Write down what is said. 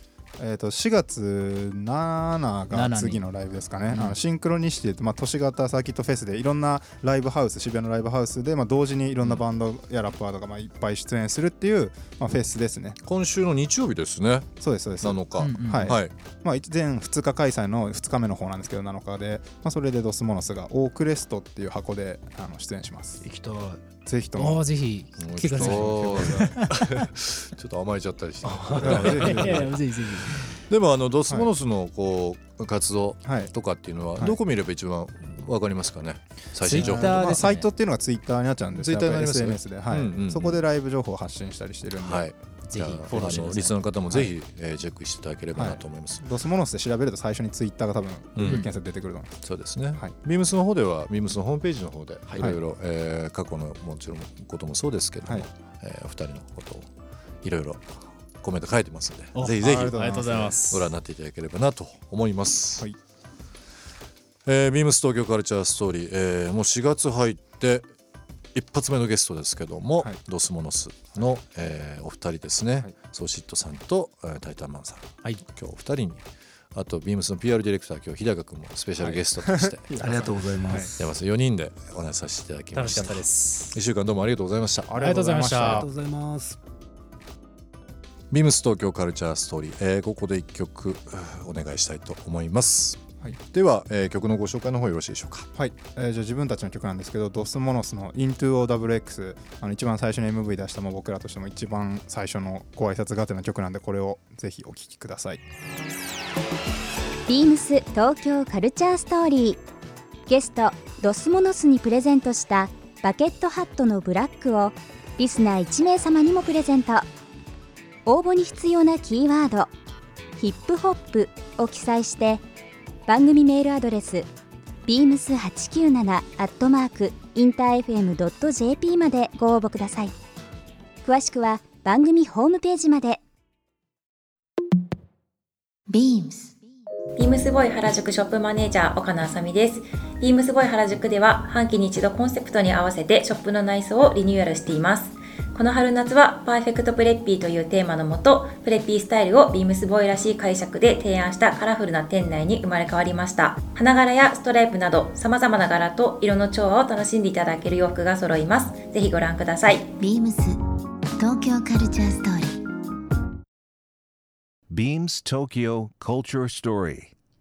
えー、と4月7が次のライブですかね、うん。あのシンクロニシティって、まあ、都市型サーキットフェスでいろんなライブハウス渋谷のライブハウスで、まあ、同時にいろんなバンドやラッパーとか、まあ、いっぱい出演するっていう、まあ、フェスですね。今週の日曜日ですね。そうですそうです。7日、うんうんはい。はい。まあ、一全2日開催の2日目の方なんですけど7日で、まあ、それでドスモノスがオークレストっていう箱であの出演します。行きたい。ぜひとおもーぜひ。来てください。ちょっと甘えちゃったりしてでもあのドスモノスのこう活動はい。とかっていうのははい。どこ見れば一番わかりますかね？最新情報。サイトっていうのがツイッターになっちゃうんです Twitter になりますよね。SNS で、そこでライブ情報を発信したりしてるんで、ぜひじゃあフォローしてくだリスナーの方もぜひ、えーチェックしていただければなと思います、ドスモノスで調べると最初にツイッターが多分うん。検索出てくると思います、そうですね、はい。ビームスの方ではビームスのホームページの方ではい。いろいろ、えー過去のもちろんこともそうですけども、はい。えーお二人のことをいろいろコメント書いてますんでおぜひぜひありがとうありがとうございます。ご覧になっていただければなと思います。はい。えービームス東京カルチャーストーリー、えーもう4月入って一発目のゲストですけども、はい。ドスモノスの、えーお二人ですね、はい。ソーシットさんと、えータイタンマンさん。はい。今日お二人にあとビームスの PR ディレクター今日日高君もスペシャルゲストとして、ありがとうございます、山瀬4人でお話しさせていただきまし楽したかったです。1週間どうもありがとうございました。ありがとうございました。ありがとうございます。ビームス東京カルチャーストーリー、えーここで1曲うんお願いしたいと思います、はい。では、えー曲のご紹介の方よろしいでしょうか？はい、えーじゃあ自分たちの曲なんですけどドスモノスの IntoOWX あの一番最初に MV 出したもう僕らとしても一番最初のご挨拶がての曲なんでこれをぜひお聴きください。ビームス東京カルチャーストーリー。ゲストドスモノスにプレゼントしたバケットハットのブラックをリスナー1名様にもプレゼント。応募に必要なキーワードヒップホップを記載して番組メールアドレス beams897 アットマークインター FM.jp までご応募ください詳しくは番組ホームページまで BEAMS ビームスボーイ原宿ショップマネージャー岡野あさみです。ビームスボーイ原宿では半期に一度コンセプトに合わせてショップの内装をリニューアルしています。この春夏はパーフェクトプレッピーというテーマのもと、プレッピースタイルをビームスボーイらしい解釈で提案したカラフルな店内に生まれ変わりました。花柄やストライプなど様々な柄と色の調和を楽しんでいただける洋服が揃います。ぜひご覧ください。BEAMS 東京カルチャーストーリー Beams Tokyo Culture Story.